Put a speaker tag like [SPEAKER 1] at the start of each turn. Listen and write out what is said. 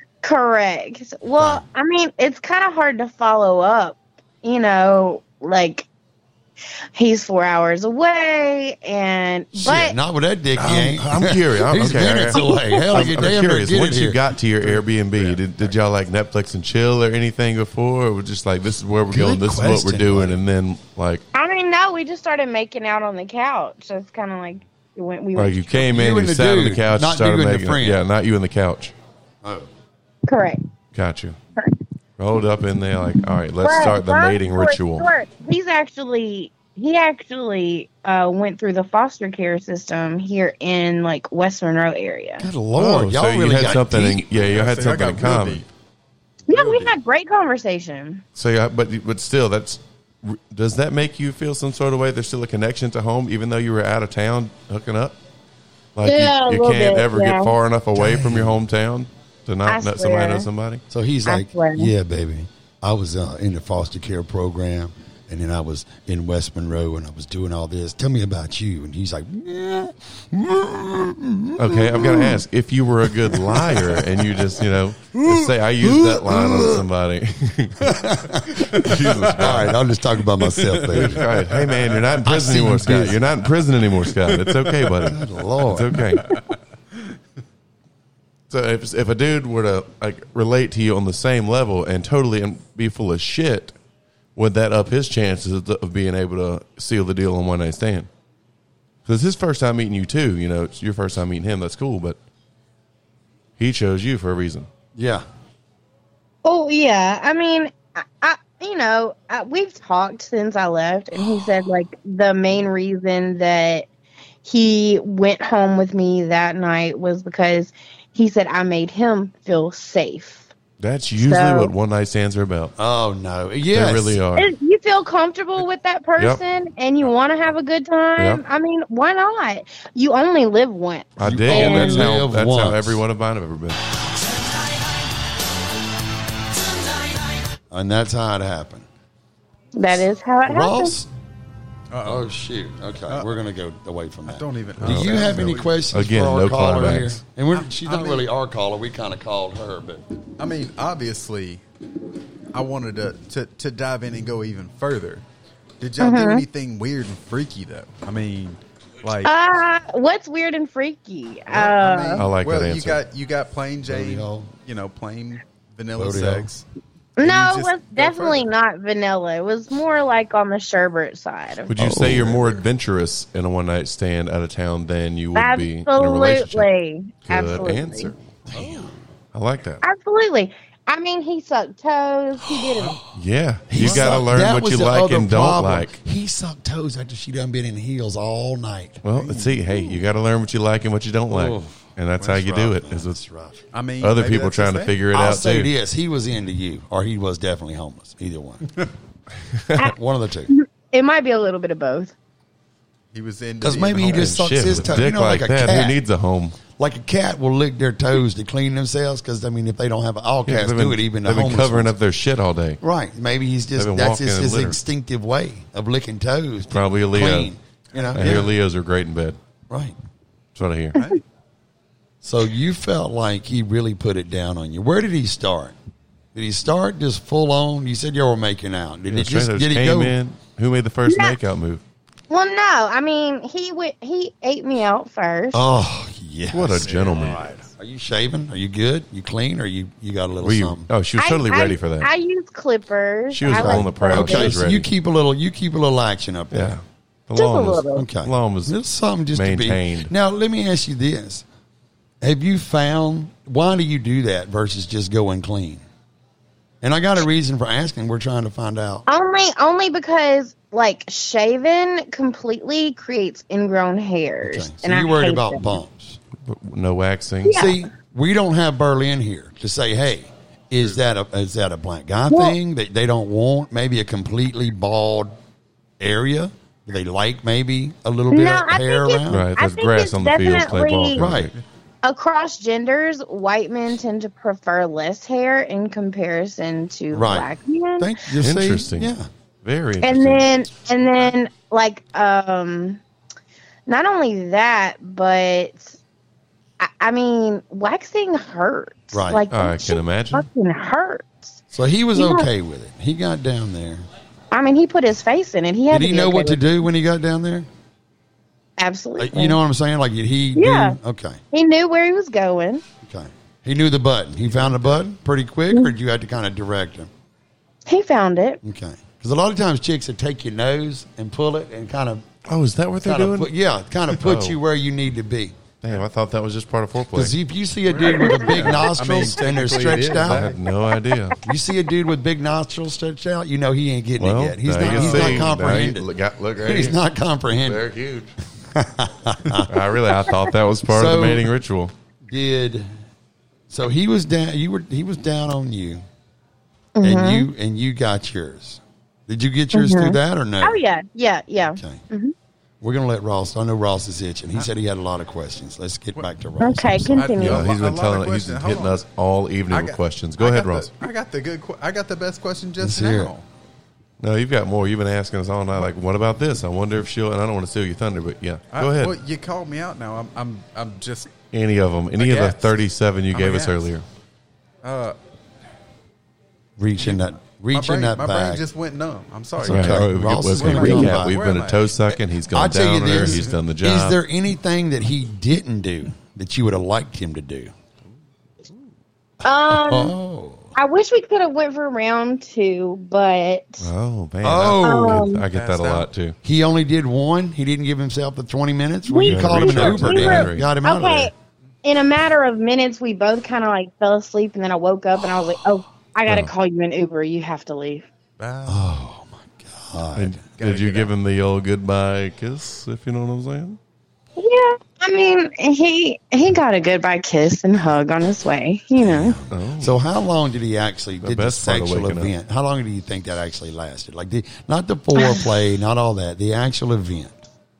[SPEAKER 1] Correct. Well, I mean, it's kind of hard to follow up, you know, like he's four hours away, and but
[SPEAKER 2] Shit, not with that dick. he ain't.
[SPEAKER 3] I'm curious. I'm-
[SPEAKER 2] He's
[SPEAKER 3] okay,
[SPEAKER 2] minutes
[SPEAKER 3] I-
[SPEAKER 2] away. Hell,
[SPEAKER 3] I'm,
[SPEAKER 2] you
[SPEAKER 3] I'm
[SPEAKER 2] damn
[SPEAKER 3] curious.
[SPEAKER 2] near get
[SPEAKER 3] Once
[SPEAKER 2] it
[SPEAKER 3] you
[SPEAKER 2] here.
[SPEAKER 3] got to your Airbnb, did, did y'all like Netflix and chill or anything before? Or was just like this is where we're
[SPEAKER 2] Good
[SPEAKER 3] going, this is what
[SPEAKER 2] question,
[SPEAKER 3] we're doing,
[SPEAKER 2] buddy.
[SPEAKER 3] and then like
[SPEAKER 1] I mean, no, we just started making out on the couch. That's kind of like we went. We
[SPEAKER 3] like
[SPEAKER 1] went
[SPEAKER 3] you came
[SPEAKER 2] You
[SPEAKER 3] in,
[SPEAKER 2] and
[SPEAKER 3] you
[SPEAKER 2] the
[SPEAKER 3] sat on
[SPEAKER 2] dude,
[SPEAKER 3] the couch,
[SPEAKER 2] not you
[SPEAKER 3] started
[SPEAKER 2] and the
[SPEAKER 3] making
[SPEAKER 2] friend.
[SPEAKER 3] yeah, not you and the couch.
[SPEAKER 2] Oh.
[SPEAKER 1] correct.
[SPEAKER 3] Got you. Rolled up in there, like all right, let's
[SPEAKER 1] But
[SPEAKER 3] start the
[SPEAKER 1] long
[SPEAKER 3] mating
[SPEAKER 1] story
[SPEAKER 3] ritual.
[SPEAKER 1] short, he's actually he actually uh, went through the foster care system here in like West Monroe area.
[SPEAKER 2] Good lord,
[SPEAKER 3] Oh,
[SPEAKER 2] y'all
[SPEAKER 3] so
[SPEAKER 2] really
[SPEAKER 3] you had
[SPEAKER 2] got
[SPEAKER 3] something.
[SPEAKER 2] deep.
[SPEAKER 3] In, yeah, you had
[SPEAKER 4] See, I
[SPEAKER 3] something
[SPEAKER 4] got
[SPEAKER 3] in
[SPEAKER 4] real
[SPEAKER 3] common.
[SPEAKER 4] deep.
[SPEAKER 1] Yeah, we had great conversation.
[SPEAKER 3] So yeah, but but still, that's does that make you feel some sort of way? There's still a connection to home, even though you were out of town hooking up. Like you-
[SPEAKER 1] Yeah, a
[SPEAKER 3] you,
[SPEAKER 1] little
[SPEAKER 3] can't
[SPEAKER 1] bit,
[SPEAKER 3] ever
[SPEAKER 1] yeah.
[SPEAKER 3] get far enough away from your hometown to
[SPEAKER 1] I
[SPEAKER 3] not let somebody know
[SPEAKER 1] swear.
[SPEAKER 3] somebody.
[SPEAKER 2] So he's
[SPEAKER 1] I
[SPEAKER 2] like,
[SPEAKER 1] swear.
[SPEAKER 2] "Yeah, baby, I was uh, in the foster care program, and then I was in West Monroe, and I was doing all this. Tell me about you." And he's like, "Yeah."
[SPEAKER 3] Okay, I've got to ask if you were a good liar and you just you know just say I used that line on somebody.
[SPEAKER 2] "All right, I'll just talk about myself, baby."
[SPEAKER 3] All right, hey man, you're not in prison
[SPEAKER 2] seen
[SPEAKER 3] anymore,
[SPEAKER 2] him
[SPEAKER 3] Scott.
[SPEAKER 2] busy.
[SPEAKER 3] You're not in prison anymore, Scott. It's okay, buddy.
[SPEAKER 2] Good lord,
[SPEAKER 3] It's okay. so if if a dude were to like relate to you on the same level and totally and be full of shit, would that up his chances of, of being able to seal the deal on one night stand? Because his first time meeting you too. You know, it's your first time meeting him. That's cool, but he chose you for a reason.
[SPEAKER 2] yeah.
[SPEAKER 1] Oh yeah, I mean, I, I you know I, we've talked since I left, and he said like the main reason that he went home with me that night was because he said I made him feel safe.
[SPEAKER 3] That's usually
[SPEAKER 1] So-
[SPEAKER 3] what one night stands are about.
[SPEAKER 2] Oh no, yes,
[SPEAKER 3] They really are.
[SPEAKER 1] If you feel comfortable with that person and you want to have a good time,
[SPEAKER 3] Yep.
[SPEAKER 1] I mean, why not? You only live once.
[SPEAKER 3] I
[SPEAKER 2] You
[SPEAKER 3] dig, and
[SPEAKER 1] only
[SPEAKER 3] that's how
[SPEAKER 2] live
[SPEAKER 3] that's how
[SPEAKER 2] once.
[SPEAKER 3] every one of mine have ever been.
[SPEAKER 2] And that's how it happened.
[SPEAKER 1] That is how it happens.
[SPEAKER 2] Ross. Oh shoot. Okay, we're gonna go away from that.
[SPEAKER 4] Don't even.
[SPEAKER 2] Do you have any questions
[SPEAKER 3] Oh, Again,
[SPEAKER 2] for our
[SPEAKER 3] no
[SPEAKER 2] caller
[SPEAKER 3] climax.
[SPEAKER 2] here? And we're, she's
[SPEAKER 4] I
[SPEAKER 2] not
[SPEAKER 4] mean-
[SPEAKER 2] really our caller. We kind of called her, but
[SPEAKER 4] I mean, obviously, I wanted to, to, to dive in and go even further. Did y'all
[SPEAKER 1] Mm-hmm.
[SPEAKER 4] do anything weird and freaky though? I mean, like,
[SPEAKER 1] Uh, what's weird and freaky?
[SPEAKER 4] I,
[SPEAKER 1] Uh,
[SPEAKER 4] mean,
[SPEAKER 3] I like
[SPEAKER 4] well,
[SPEAKER 3] that
[SPEAKER 4] you
[SPEAKER 3] answer.
[SPEAKER 4] got you got plain Jane,
[SPEAKER 2] Rodeo.
[SPEAKER 4] you know, plain vanilla
[SPEAKER 2] Rodeo.
[SPEAKER 4] sex. Can you
[SPEAKER 1] No, it
[SPEAKER 4] just
[SPEAKER 1] was
[SPEAKER 4] go
[SPEAKER 1] definitely
[SPEAKER 4] further?
[SPEAKER 1] not vanilla. It was more like on the sherbet side. Of
[SPEAKER 3] Would you say
[SPEAKER 2] Oh.
[SPEAKER 3] you're more adventurous in a one night stand out of town than you would be in a relationship?
[SPEAKER 1] absolutely,
[SPEAKER 3] Good
[SPEAKER 1] absolutely,
[SPEAKER 3] answer.
[SPEAKER 2] Oh.
[SPEAKER 3] I like that.
[SPEAKER 1] absolutely. I mean, he sucked toes. He did it.
[SPEAKER 3] Yeah,
[SPEAKER 2] He
[SPEAKER 3] you got to
[SPEAKER 2] sucked-
[SPEAKER 3] learn
[SPEAKER 2] that
[SPEAKER 3] what
[SPEAKER 2] was
[SPEAKER 3] you
[SPEAKER 2] the
[SPEAKER 3] like
[SPEAKER 2] other
[SPEAKER 3] and don't
[SPEAKER 2] problem.
[SPEAKER 3] like.
[SPEAKER 2] He sucked toes after she done been in heels all night.
[SPEAKER 3] Well, let's see, hey, you got to learn what you like and what you don't like,
[SPEAKER 2] Oh,
[SPEAKER 3] and that's how you do it. Is
[SPEAKER 2] That's
[SPEAKER 3] with
[SPEAKER 2] rough.
[SPEAKER 4] I mean,
[SPEAKER 3] other
[SPEAKER 4] maybe
[SPEAKER 3] people
[SPEAKER 4] that's his
[SPEAKER 3] trying to
[SPEAKER 4] thing.
[SPEAKER 3] figure it
[SPEAKER 2] I'll
[SPEAKER 3] out
[SPEAKER 2] say
[SPEAKER 3] too.
[SPEAKER 2] this: he was into you, or he was definitely homeless. Either one, one of the two.
[SPEAKER 1] It might be a little bit of both.
[SPEAKER 4] He was in
[SPEAKER 2] 'Cause maybe he
[SPEAKER 3] Man,
[SPEAKER 2] just sucks
[SPEAKER 3] Oh, shit,
[SPEAKER 2] his
[SPEAKER 3] with
[SPEAKER 2] toe-
[SPEAKER 3] a
[SPEAKER 2] you
[SPEAKER 3] Dick
[SPEAKER 2] know,
[SPEAKER 3] like,
[SPEAKER 2] like a
[SPEAKER 3] that,
[SPEAKER 2] cat.
[SPEAKER 3] who needs a home?
[SPEAKER 2] Like a cat will lick their toes to clean themselves, because I mean, if they don't have all
[SPEAKER 3] Yeah,
[SPEAKER 2] cats
[SPEAKER 3] they've
[SPEAKER 2] do
[SPEAKER 3] been,
[SPEAKER 2] it, even the
[SPEAKER 3] they've been
[SPEAKER 2] homeless
[SPEAKER 3] covering
[SPEAKER 2] ones.
[SPEAKER 3] up their shit all day.
[SPEAKER 2] Right? Maybe he's just
[SPEAKER 3] They've been
[SPEAKER 2] that's his,
[SPEAKER 3] walking in
[SPEAKER 2] his
[SPEAKER 3] litter.
[SPEAKER 2] instinctive way of licking toes. to
[SPEAKER 3] Probably a Leo.
[SPEAKER 2] clean, you know,
[SPEAKER 3] I hear
[SPEAKER 2] Yeah.
[SPEAKER 3] Leos are great in bed.
[SPEAKER 2] right?
[SPEAKER 3] That's what I hear.
[SPEAKER 2] So you felt like he really put it down on you. Where did he start? Did he start just full on? You said you all were making out. Did
[SPEAKER 3] Yeah,
[SPEAKER 2] he just
[SPEAKER 3] straight up
[SPEAKER 2] did he go?
[SPEAKER 3] came in. Who made the first
[SPEAKER 1] Yeah.
[SPEAKER 3] makeout move?
[SPEAKER 1] Well, no, I mean, he went. He ate me out first.
[SPEAKER 2] Oh yes.
[SPEAKER 3] What a gentleman!
[SPEAKER 2] Are you shaving? Are you good? You clean? Or you you got a little
[SPEAKER 3] Were you?
[SPEAKER 2] something?
[SPEAKER 3] Oh, she was
[SPEAKER 1] I-
[SPEAKER 3] totally
[SPEAKER 1] I-
[SPEAKER 3] ready for that.
[SPEAKER 1] I used clippers.
[SPEAKER 3] She was
[SPEAKER 1] I
[SPEAKER 3] on the prowl.
[SPEAKER 1] clippers.
[SPEAKER 2] okay,
[SPEAKER 3] she's
[SPEAKER 2] so
[SPEAKER 3] ready.
[SPEAKER 2] you keep a little you keep a little action up
[SPEAKER 3] Yeah.
[SPEAKER 2] there.
[SPEAKER 3] The
[SPEAKER 1] Just a
[SPEAKER 3] lawn was,
[SPEAKER 1] little.
[SPEAKER 2] Okay.
[SPEAKER 3] Lawn was
[SPEAKER 2] There's something just to
[SPEAKER 3] maintained.
[SPEAKER 2] be. Now let me ask you this: Have you found why do you do that versus just going clean? And I got a reason for asking. We're trying to find out.
[SPEAKER 1] Only only because like shaven completely creates ingrown hairs.
[SPEAKER 2] Okay. So
[SPEAKER 1] and I
[SPEAKER 2] you're worried
[SPEAKER 1] hate
[SPEAKER 2] about
[SPEAKER 1] them.
[SPEAKER 2] bumps.
[SPEAKER 3] No waxing.
[SPEAKER 2] See, we don't have Berlin here to say, hey, is that a is that a black guy
[SPEAKER 1] Well-
[SPEAKER 2] thing that they don't want? Maybe a completely bald area. They like maybe a little bit
[SPEAKER 1] No,
[SPEAKER 2] of
[SPEAKER 1] I
[SPEAKER 2] hair
[SPEAKER 1] think it's-
[SPEAKER 2] around.
[SPEAKER 3] Right,
[SPEAKER 1] I
[SPEAKER 3] that's
[SPEAKER 1] think
[SPEAKER 3] grass
[SPEAKER 1] it's
[SPEAKER 3] on the fields. Play
[SPEAKER 1] definitely-
[SPEAKER 3] ball.
[SPEAKER 2] Right.
[SPEAKER 1] Across genders, white men tend to prefer less hair in comparison to
[SPEAKER 2] Right.
[SPEAKER 1] black men.
[SPEAKER 2] Thank you. see?
[SPEAKER 3] Interesting.
[SPEAKER 2] yeah.
[SPEAKER 3] Very
[SPEAKER 1] and
[SPEAKER 3] interesting.
[SPEAKER 1] then and then like um not only that but i, I mean waxing hurts
[SPEAKER 2] Right.
[SPEAKER 1] like
[SPEAKER 3] Oh, I
[SPEAKER 1] that
[SPEAKER 3] can
[SPEAKER 1] shit
[SPEAKER 3] imagine.
[SPEAKER 1] fucking hurts
[SPEAKER 2] So he was
[SPEAKER 1] Yeah.
[SPEAKER 2] okay with it. He got down there.
[SPEAKER 1] i mean he put his face in it he had to
[SPEAKER 2] Did he
[SPEAKER 1] be
[SPEAKER 2] know
[SPEAKER 1] okay
[SPEAKER 2] what to
[SPEAKER 1] with it.
[SPEAKER 2] do when he got down there?
[SPEAKER 1] absolutely
[SPEAKER 2] Like, Uh, you know what I'm saying? Like did he
[SPEAKER 1] Yeah.
[SPEAKER 2] knew? Okay.
[SPEAKER 1] he knew where he was going
[SPEAKER 2] Okay. He knew the button. He found the button pretty quick,
[SPEAKER 1] Mm-hmm.
[SPEAKER 2] or did you have to kind of direct him?
[SPEAKER 1] he found it
[SPEAKER 2] Okay. Because a lot of times chicks would take your nose and pull it and kind of,
[SPEAKER 3] oh, is that what they're
[SPEAKER 2] kind of
[SPEAKER 3] doing?
[SPEAKER 2] put, yeah, kind of put
[SPEAKER 3] Oh.
[SPEAKER 2] you where you need to be.
[SPEAKER 3] Damn, I thought that was just part of
[SPEAKER 2] Because
[SPEAKER 3] foreplay.
[SPEAKER 2] if you see a dude with a big nostrils and they're
[SPEAKER 4] technically it
[SPEAKER 2] stretched
[SPEAKER 4] is.
[SPEAKER 3] I
[SPEAKER 2] out,
[SPEAKER 3] had no idea.
[SPEAKER 2] you see a dude with big nostrils stretched out, you know he ain't getting
[SPEAKER 3] Well,
[SPEAKER 2] it yet. He's
[SPEAKER 3] there
[SPEAKER 2] not,
[SPEAKER 3] you
[SPEAKER 2] he's
[SPEAKER 3] see. There
[SPEAKER 2] not
[SPEAKER 3] you-
[SPEAKER 2] comprehending.
[SPEAKER 3] Look, out- look right
[SPEAKER 2] He's
[SPEAKER 3] here.
[SPEAKER 2] not comprehending.
[SPEAKER 3] They're huge. I really, I thought that was part of
[SPEAKER 2] So-
[SPEAKER 3] the mating ritual.
[SPEAKER 2] did so he was down you were he was down on you
[SPEAKER 1] Mm-hmm.
[SPEAKER 2] and you and you got yours did you get yours through that or no
[SPEAKER 1] oh yeah yeah yeah Mm-hmm.
[SPEAKER 2] okay we're gonna let ross i know ross is itching he said he had a lot of questions let's get back to ross
[SPEAKER 1] okay continue
[SPEAKER 3] Yeah,
[SPEAKER 4] Yeah,
[SPEAKER 3] he's
[SPEAKER 4] a lot
[SPEAKER 3] been
[SPEAKER 4] of
[SPEAKER 3] telling, he's been
[SPEAKER 4] questions.
[SPEAKER 3] hitting
[SPEAKER 4] Hold on.
[SPEAKER 3] us all evening
[SPEAKER 4] I
[SPEAKER 3] with
[SPEAKER 4] got-
[SPEAKER 3] questions. Go
[SPEAKER 4] I
[SPEAKER 3] ahead,
[SPEAKER 4] got
[SPEAKER 3] Ross.
[SPEAKER 4] The, I got the good. que- I got the best question just
[SPEAKER 2] Let's hear it.
[SPEAKER 4] now.
[SPEAKER 3] No, you've got more. You've been asking us all night. Like, what about this? I wonder if she'll. And I don't want to steal your thunder, but yeah,
[SPEAKER 4] I-
[SPEAKER 3] go ahead.
[SPEAKER 4] Uh, Well, you called me out now. I'm. I'm. I'm just.
[SPEAKER 3] any of them, any of the
[SPEAKER 4] Aghast.
[SPEAKER 3] thirty-seven you
[SPEAKER 4] I'm
[SPEAKER 3] gave us
[SPEAKER 4] aghast.
[SPEAKER 3] earlier.
[SPEAKER 2] reach in that
[SPEAKER 4] My
[SPEAKER 2] reach
[SPEAKER 4] Uh, brain,
[SPEAKER 2] in that
[SPEAKER 4] my
[SPEAKER 2] bag
[SPEAKER 4] brain just went numb. I'm sorry.
[SPEAKER 2] That's
[SPEAKER 3] Right.
[SPEAKER 2] okay.
[SPEAKER 3] All right, we
[SPEAKER 2] Ross
[SPEAKER 3] let's
[SPEAKER 2] is where
[SPEAKER 3] recap.
[SPEAKER 2] I'm at.
[SPEAKER 3] We've
[SPEAKER 4] Where
[SPEAKER 3] been
[SPEAKER 4] am
[SPEAKER 3] a
[SPEAKER 4] I?
[SPEAKER 3] toe sucking. He's gone
[SPEAKER 2] i'll tell
[SPEAKER 3] down
[SPEAKER 2] you
[SPEAKER 3] there.
[SPEAKER 2] this
[SPEAKER 3] He's done the job.
[SPEAKER 2] is there anything that he didn't do that you would have liked him to do
[SPEAKER 1] um
[SPEAKER 2] oh
[SPEAKER 1] i wish we could have went for round two but
[SPEAKER 3] oh man! I,
[SPEAKER 2] Oh.
[SPEAKER 3] I get, I get that a
[SPEAKER 4] Passed out.
[SPEAKER 3] lot too.
[SPEAKER 2] he only did one he didn't give himself the 20 minutes when
[SPEAKER 1] We-
[SPEAKER 2] you called
[SPEAKER 3] we
[SPEAKER 2] him an
[SPEAKER 3] were-
[SPEAKER 2] uber
[SPEAKER 3] we
[SPEAKER 2] got-
[SPEAKER 3] were-
[SPEAKER 2] got him out of
[SPEAKER 1] okay
[SPEAKER 2] there
[SPEAKER 1] in a matter of minutes we both kind of like fell asleep and then i woke up and i was like oh i gotta
[SPEAKER 3] Oh.
[SPEAKER 1] call you an uber you have to leave
[SPEAKER 4] Bye.
[SPEAKER 2] Ah,
[SPEAKER 3] And did you give him the old goodbye kiss? If you know what I'm saying.
[SPEAKER 1] yeah i mean he he got a goodbye kiss and hug on his way you know
[SPEAKER 2] So how long did he actually did the
[SPEAKER 3] Oh. best part of
[SPEAKER 2] sexual
[SPEAKER 3] waking up.
[SPEAKER 2] event? How long do you think that actually lasted? Like the not the foreplay, not all that. The actual event,